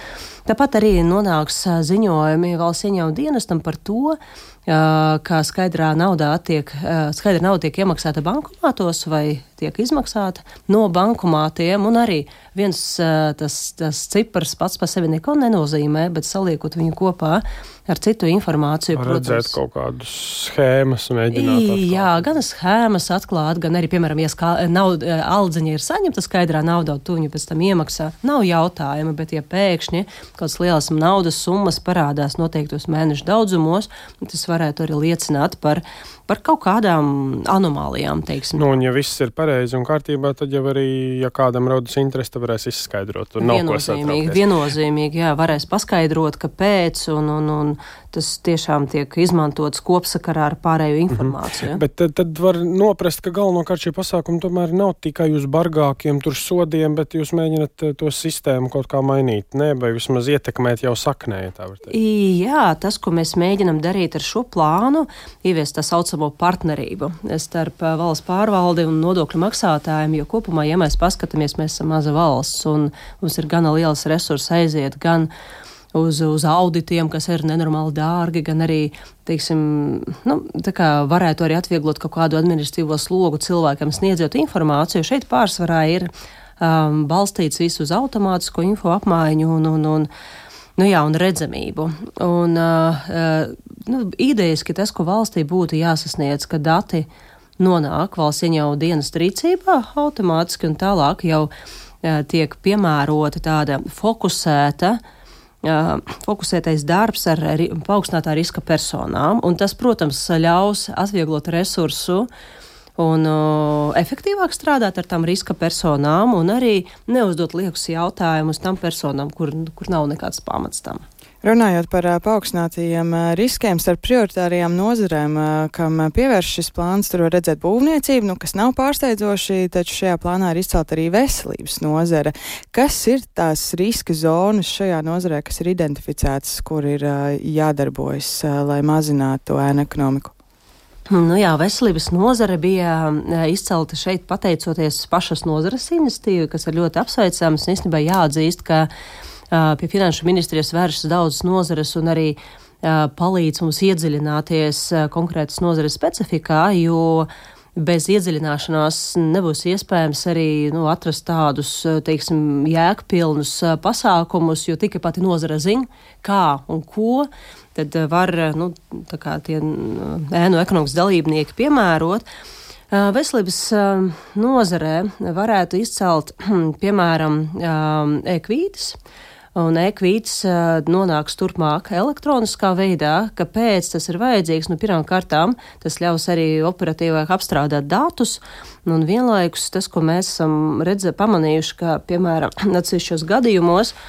Tāpat arī nonāks ziņojumi valsts ieņēmuma dienestam par to, ka skaidrā naudā tiek, skaidra nauda tiek iemaksāta bankomātos vai tiek izmaksāta no bankomātiem, un arī viens tas, tas cipars pats par sevi neko nenozīmē, bet saliekot viņu kopā ar citu informāciju, Var protams. Redzēt kaut kādus schēmas, mēģināt. Atklāt. Jā, gan schēmas atklāt, gan arī, piemēram, ja skā, nauda, aldziņa ir saņemta skaidrā naudā, tu viņu pēc tam iemaksā. Nav jautājuma, bet ja pēkšņi kaut kādas lielas naudas summas parādās noteiktos mēnešu daudzumos, tas varētu arī liecināt par par kaut kādām anomālijām. Teiksim. Nu, un, ja viss ir pareizi un kārtībā, tad jau arī, ja kādam rodas interesi, tad varēs izskaidrot. Tur nav ko satraukties. Viennozīmīgi, jā, varēs paskaidrot, kāpēc, un, un, un tas tiešām tiek izmantots kopsakarā ar pārējo mhm. informāciju. Mm -hmm. Bet tad, tad var noprast, ka galvenokārt šie pasākumi tomēr nav tikai uz bargākiem tur sodiem, bet jūs mēģināt eh, to sistēmu kaut kā mainīt, ne, vai vismaz ietekmēt jau saknē. Jā, tas, ko mēs mēģinam darīt ar šo plānu, ieviest tā saucamo partnerību starp eh, valsts pārvaldi un nodokļu maksātājiem, jo kopumā, ja mēs paskatāmies, mēs esam maza valsts un mums ir gana liels resursi aiziet gan uz, uz auditiem, kas ir nenormāli dārgi, gan arī, teiksim, nu, varētu arī atvieglot kaut kādu administratīvo slogu cilvēkam sniedzot informāciju. Šeit pārsvarā ir um, balstīts visu uz automātisko info apmaiņu un, un, un Nu, jā, un redzamību. Un, uh, uh, nu, idejas, ka tas, ko valstī būtu jāsasniedz, ka dati nonāk valsts ieņēmuma dienas rīcībā automātiski un tālāk jau uh, tiek piemērota tāda fokusēta uh, fokusētais darbs ar paaugstinātā riska personām, un tas, protams, ļaus atvieglot resursu un uh, efektīvāk strādāt ar tām riska personām un arī neuzdot liekus jautājumus tam personām, kur, kur nav nekāds pamats tam. Runājot par paaugstinātajiem riskiem starp prioritārajām nozarēm, kam pievērš šis plāns, tur var redzēt būvniecību, nu, kas nav pārsteidzoši, taču šajā plānā ir izcelt arī veselības nozare. Kas ir tās riska zonas šajā nozarē, kas ir identificētas, kur ir jādarbojas, lai mazinātu ēnu ekonomiku? Nu jā, veselības nozare bija izcelta šeit pateicoties pašas nozares iniciatīvai, kas ir ļoti apsveicams. Īstenībā jāatzīst, ka pie finanšu ministrijas vēršas daudzas nozares un arī palīdz mums iedziļināties konkrētas nozares specifikā, jo bez iedziļināšanās nebūs iespējams arī nu, atrast tādus, teiksim, jēgpilnus pasākumus, jo tikai pati nozara zina, kā un ko tad var nu, tie ēnu ekonomikas dalībnieki piemērot. Veselības nozarē varētu izcelt, piemēram, ekvītis un e-kvīts nonāks turpmāk elektroniskā veidā. Kāpēc tas ir vajadzīgs? Nu, pirmām kārtām tas ļaus arī operatīvāk apstrādāt datus, un vienlaikus tas, ko mēs esam redzē, pamanījuši, ka, piemēram, atsevišķos gadījumos,